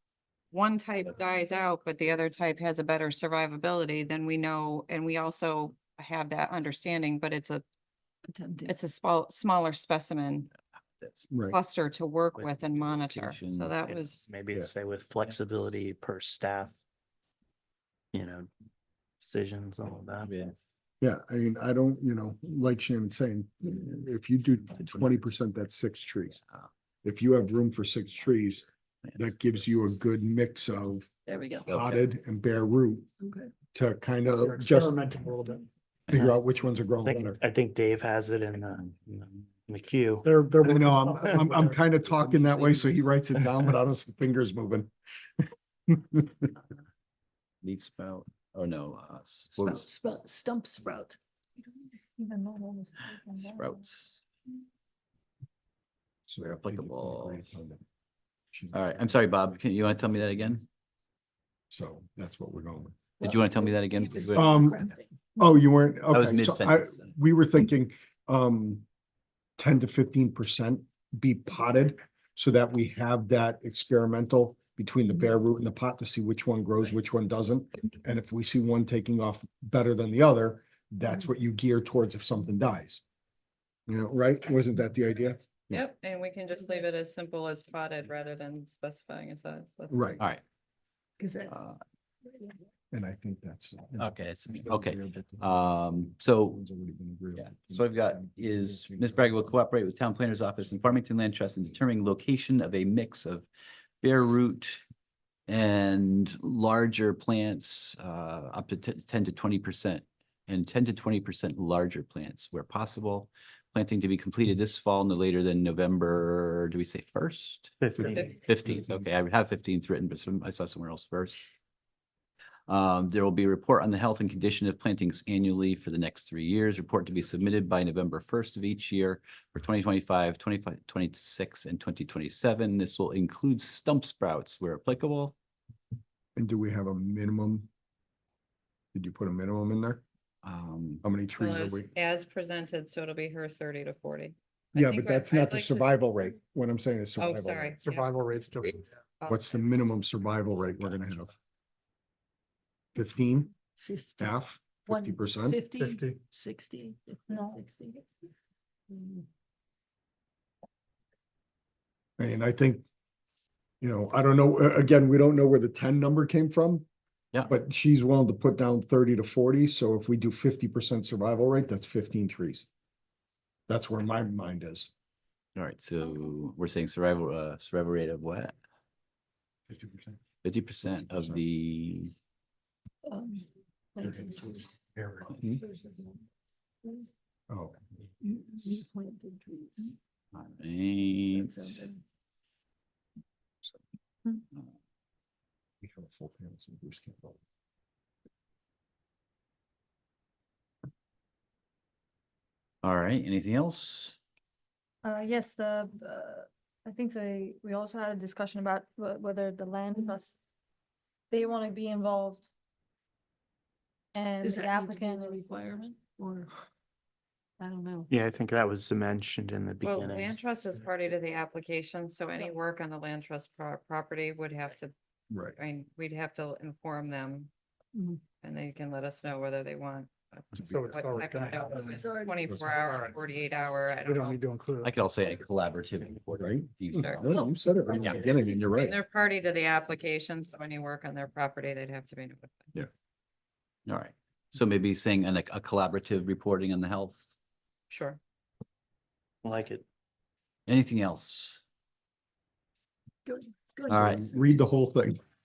one type dies out, but the other type has a better survivability, then we know, and we also have that understanding, but it's a, it's a small, smaller specimen That's- Right. cluster to work With with and monitor. So education that And was, Maybe Yeah. say with flexibility per staff. You know, decisions, all of that. Yeah. Yeah, I mean, I don't, you know, like Shannon's saying, if you do twenty percent, that's six trees. If you have room for six trees, that gives you a good mix of There we go. potted and bare root Okay. to kind You're of just experimenting a little bit. figure out which ones are I growing better. think, I think Dave has it in the, in the- in the queue. They're, they're. I working know, I'm, on it, I'm, I'm whether- kind of talking that way, so he writes it down, but I don't see fingers moving. Leaf spout, or no, uh, s- what Sprout, was- sprout- Stump sprout. sprouts. So Where applicable. All right, I'm sorry, Bob, can, you want to tell me that again? So that's what we're going with. Did you want to tell me that again? It was Uh, Um, crafting. Oh, you weren't, was okay, so I, mid-sentence. we were thinking, um, ten to fifteen percent be potted. So that we have that experimental between the bare root and the pot to see which one grows, which one doesn't. And if we see one taking off better than the other, that's what you gear towards if something dies. You know, right? Wasn't that the idea? yep, and we can just leave it as simple as potted rather than specifying a size. That's- Right, All right, Cause that's. uh, and I think that's. okay, it's, okay. Um, so, yeah, so I've got is Ms. Bragg will cooperate with Town Planner's Office and Farmington Land Trust in determining location of a mix of bare root and larger plants, uh, up to te- ten to twenty percent and ten to twenty percent larger plants where possible. Planting to be completed this fall no later than November, do we say first? Fifteen. Fifteenth, Mm-hmm. okay, I would have fifteenth written, but some, I saw somewhere else first. Um, there will be a report on the health and condition of plantings annually for the next three years, report to be submitted by November first of each year for 2025, 25, 26, and twenty twenty-seven. This will include stump sprouts where applicable. And do we have a minimum? Did you put a minimum in there? Um, How many Well, trees are as- we? As presented, so it'll be her thirty to forty. I Yeah, think but I- that's I'd not the like to- survival rate. What I'm saying is Oh, survival sorry. rate. yeah, Oh. Survival rates different. What's the apologize. minimum survival rate we're gonna have? Fifteen, Fifty. half, one- fifty percent? Fifty, 50. sixty, No. sixty. Mm, I mean, I think, you know, I don't know, a- again, we don't know where the ten number came from. Yeah. But she's willing to put down thirty to forty, so if we do fifty percent survival rate, that's fifteen trees. That's where my mind is. all right, so we're saying survival, uh, survival rate of what? Fifty percent. Fifty percent of 50%. the, um, planted versus Hmm? non- Mm, Oh, mm, planted trees. So all right. it sounds like- we have a full panel, so Bruce can't vote. all right, anything else? Uh, yes, the, uh, I think they, we also had a discussion about wh- whether the land Mm-hmm. trust, they want to be involved. And Does the that need to be applicant a is, requirement or? I don't know. Yeah, I think that was mentioned in the Well, beginning. land trust is party to the application, so any work on the land trust pro- property would have to, Right, I mean, we'd have to inform them. Mhm. And they can let us know whether they want. a- Mm-hmm. So it's what already type gonna of happen. notice, It's already- Twenty-four hour, Alright. forty-eight hour, I We don't don't know. need to include. I it. could all say a collaborative. right? Hmm. report. Sure. No, you said it in the Yeah. beginning, and you're I mean, right. They're party to the application, so any work on their property, they'd have to be notified. All right, so maybe saying a, like a collaborative reporting on the health, Sure. Like it. anything else? Good, good. All right. Read the whole thing.